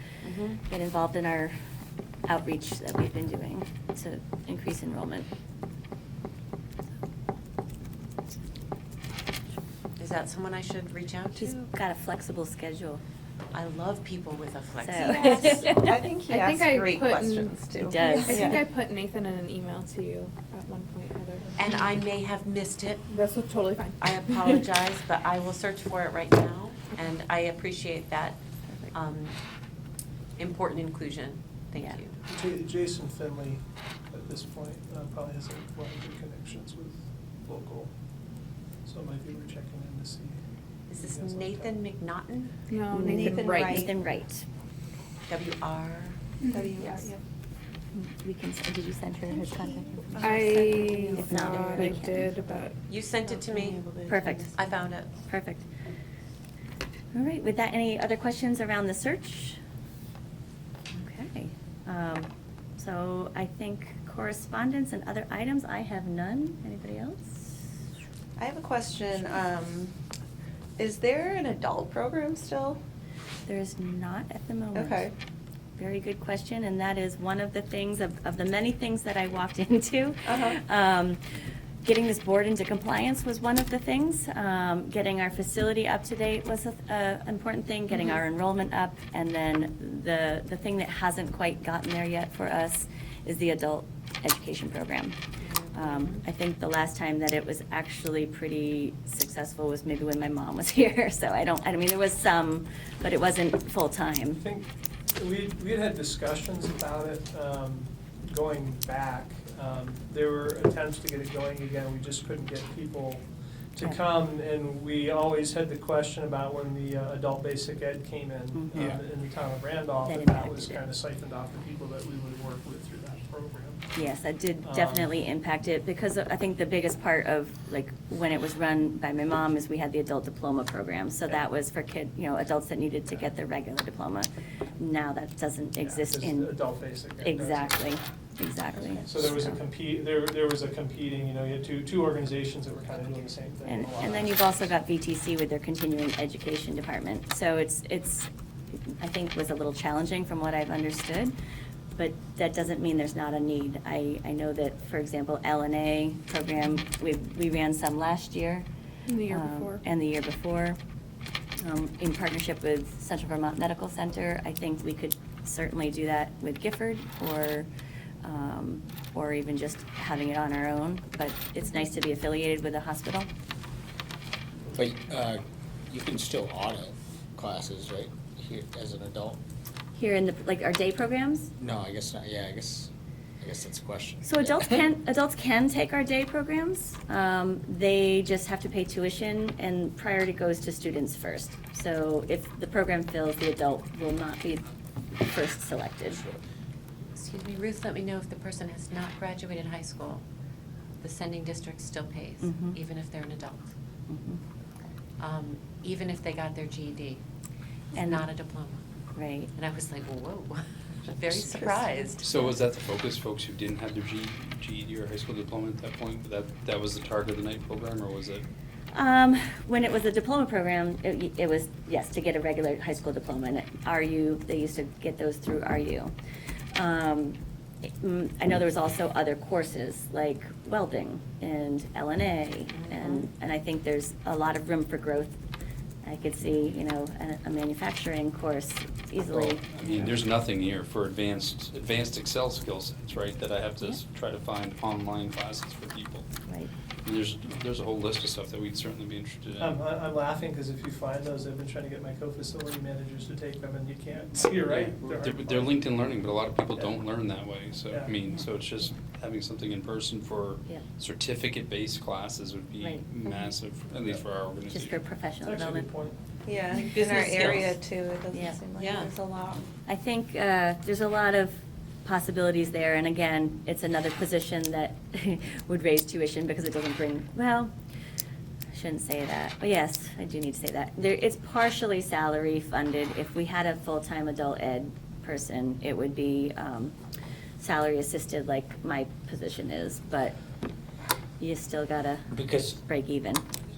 Mhm. Mm-hmm. been involved in our outreach that we've been doing to increase enrollment. Is that someone I should reach out He's to? got a flexible schedule. Oh, I love people with a So- flexi. I think he I think asks I great put n- questions, too. He does. I think Yeah. I put Nathan in an email to you at one point or other. And I may have missed it. That's totally fine. I apologize, but I will search for it right now, and I appreciate that um, important inclusion. Thank Yeah. you. Ja- Jason Finley, at this point, uh, probably has a lot of good connections with local, so maybe we're checking in to see. Is if this he has on Nathan tap. McNaughton? No, Nathan Wright. Nathan Wright. W R. Yes. We can, did you send her his contact information? I If not, thought we I can. did, but. You sent it to me. Perfect. I found it. Perfect. All right, with that, any other questions around the search? Okay. um, So I think correspondence and other items, I have none. Anybody else? I have a question. Um, Is there an adult program still? There is not at the moment. Okay. Very good question, and that is one of the things, of, of the many things that I walked into. Uh-huh. Um, Getting this board into compliance was one of the things. Um, Getting our facility up to date was an important thing, getting Mm-hmm. our enrollment up. And then the, the thing that hasn't quite gotten there yet for us is the adult education program. Um, I think the last time that it was actually pretty successful was maybe when my mom was here. So I don't, I mean, there was some, but it wasn't I full-time. think we, we had had discussions about it um, going back. Um, There were attempts to get it going again, we just couldn't get people to Yeah. come. And we always had the question about when the uh, adult basic ed came in, Mhm. um, Yeah. in the town of Randolph, That and that was impacted it. kind of siphoned off the people that we would work with through that program. Yes, that did Um, definitely impact it, because I think the biggest part of, like, when it was run by my mom is we had the adult diploma program. So Yeah. that was for kid, you know, adults that needed to get their regular diploma. Now that doesn't Yeah, exist 'cause in. Adult basic. ed does. Exactly, exactly. So there was a compete, there, there was a competing, you know, you had two, two organizations that were kind of doing the same thing. And, a lot. and then you've also got VTC with their continuing education department. So it's, it's, I think was a little challenging from what I've understood, but that doesn't mean there's not a need. I, I know that, for example, LNA program, we, we ran some last year. And the year um, before. And the year before, um, in partnership with Central Vermont Medical Center. I think we could certainly do that with Gifford or, um, or even just having it on our own. But it's nice to be affiliated with a hospital. But uh, you can still audit classes, right, here as an adult? Here in the, like, our day programs? No, I guess not, yeah, I guess, I guess that's a question. So adults can, adults can take our day programs. Um, They just have to pay tuition, and priority goes to students first. So if the program fails, the adult will not be first selected. Excuse me, Ruth, let me know if the person has not graduated high school. The sending district still pays, Mhm. even if they're an adult, Mhm. um, even if they got their GED and And- not a diploma. Right. And I was like, whoa, very surprised. So was that the focus, folks who didn't have their G, GED or high school diploma at that point? That, that was the target of the night program, or was it? Um, When it was a diploma program, it it was, yes, to get a regular high school diploma, and RU, they used to get those through RU. Um, mm, I know there was also other courses, like welding and LNA, and, and I think there's a lot of room for growth. I could see, you know, a- a manufacturing course easily. Well, I mean, there's nothing here for advanced, advanced Excel skill sets, right, that I have to s- Yeah. try to find online classes for people. Right. And There's, there's a whole list of stuff that we'd certainly be interested in. I'm, Um, I'm laughing because if you find those, I've been trying to get my co-facility managers to take them and you can't, you're right. They're hard to they're find. LinkedIn learning, but a lot of people Yeah. don't learn that way, so, Yeah. I mean, so it's just having something in person for Yeah. certificate-based classes would be Right. massive, at least for our organization. Just for professional That's actually a development. good Yeah, point. in our Business skills. area too, it Yeah. doesn't seem like Yeah. there's a lot. I think uh, there's a lot of possibilities there, and again, it's another position that would raise tuition because it doesn't bring, well, I shouldn't say that, but yes, I do need to say that. There, it's partially salary funded. If we had a full-time adult ed person, it would be um, salary assisted like my position is, but you still gotta Because break even.